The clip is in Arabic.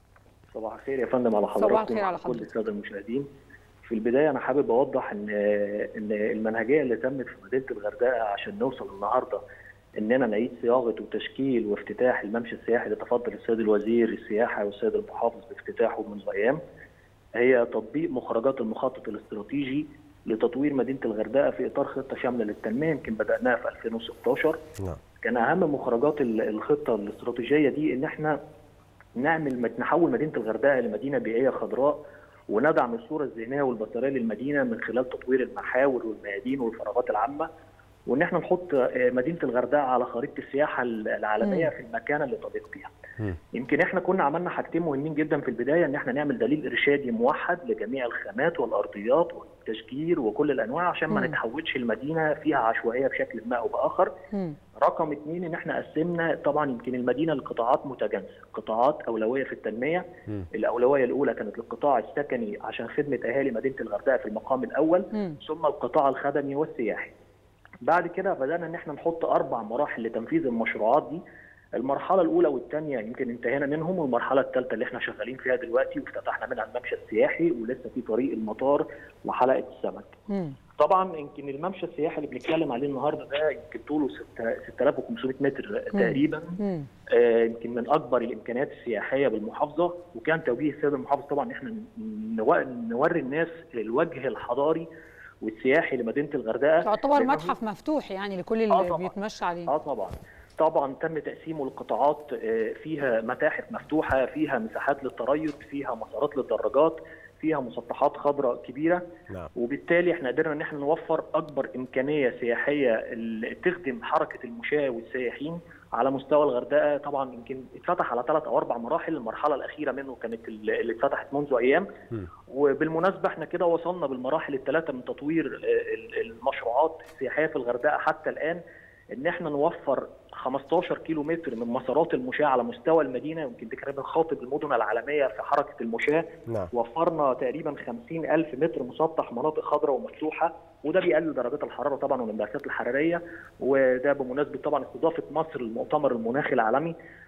صباح الخير يا فندم على حضرتك صباح الخير على حضرتك كل السادة المشاهدين. في البداية أنا حابب أوضح إن إن المنهجية اللي تمت في مدينة الغردقة عشان نوصل النهارده إننا نعيد صياغة وتشكيل وافتتاح الممشى السياحي اللي تفضل السيد الوزير السياحة والسيد المحافظ بافتتاحه منذ أيام هي تطبيق مخرجات المخطط الاستراتيجي لتطوير مدينة الغردقة في إطار خطة شاملة للتنمية يمكن بدأناها في 2016 نعم. كان أهم مخرجات الخطة الاستراتيجية دي إن إحنا نعمل نحول مدينة الغردقة لمدينة بيئية خضراء وندعم الصورة الذهنية والبصريه للمدينة من خلال تطوير المحاور والميادين والفراغات العامة. وإن إحنا نحط مدينة الغردقة على خريطة السياحة العالمية في المكان اللي تليق بيها. يمكن إحنا كنا عملنا حاجتين مهمين جدا في البداية إن إحنا نعمل دليل إرشادي موحد لجميع الخامات والأرضيات والتشجير وكل الأنواع عشان ما نتحولش المدينة فيها عشوائية بشكل ما أو بآخر. رقم اثنين إن إحنا قسمنا طبعا يمكن المدينة لقطاعات متجانسة، قطاعات أولوية في التنمية، م. الأولوية الأولى كانت للقطاع السكني عشان خدمة أهالي مدينة الغردقة في المقام الأول، م. ثم القطاع الخدمي والسياحي. بعد كده بدأنا إن إحنا نحط أربع مراحل لتنفيذ المشروعات دي. المرحلة الأولى والثانيه يمكن انتهينا منهم والمرحلة الثالثه اللي إحنا شغالين فيها دلوقتي وافتتحنا منها الممشى السياحي ولسه في طريق المطار وحلقه السمك. م. طبعا يمكن الممشى السياحي اللي بنتكلم عليه النهارده ده يمكن طوله 6500 متر تقريبا. آه يمكن من أكبر الإمكانيات السياحية بالمحافظة وكان توجيه السيد المحافظ طبعا إن إحنا نوري الناس الوجه الحضاري والسياحي لمدينة الغردقة. تعتبر متحف مفتوح يعني لكل اللي آه بيتمشى عليه. آه طبعا. طبعا تم تقسيمه لقطاعات فيها متاحف مفتوحة فيها مساحات للتريث فيها مسارات للدراجات فيها مسطحات خضراء كبيرة. نعم. وبالتالي إحنا قدرنا إن إحنا نوفر أكبر إمكانية سياحية تخدم حركة المشاة والسائحين على مستوى الغردقة. طبعا يمكن اتفتح على ثلاث أو أربع مراحل. المرحلة الأخيرة منه كانت اللي اتفتحت منذ أيام. م. وبالمناسبة إحنا كده وصلنا بالمراحل الثلاثه من تطوير المشروعات السياحية في الغردقة حتى الآن. إن إحنا نوفر 15 كيلو متر من مسارات المشاة على مستوى المدينة يمكن كانت خاطب المدن العالمية في حركة المشاة. نعم. وفرنا تقريبا 50 ألف متر مسطح مناطق خضراء ومفتوحة وده بيقلل درجات الحرارة طبعا والانبعاثات الحرارية وده بمناسبة طبعا استضافة مصر للمؤتمر المناخي العالمي.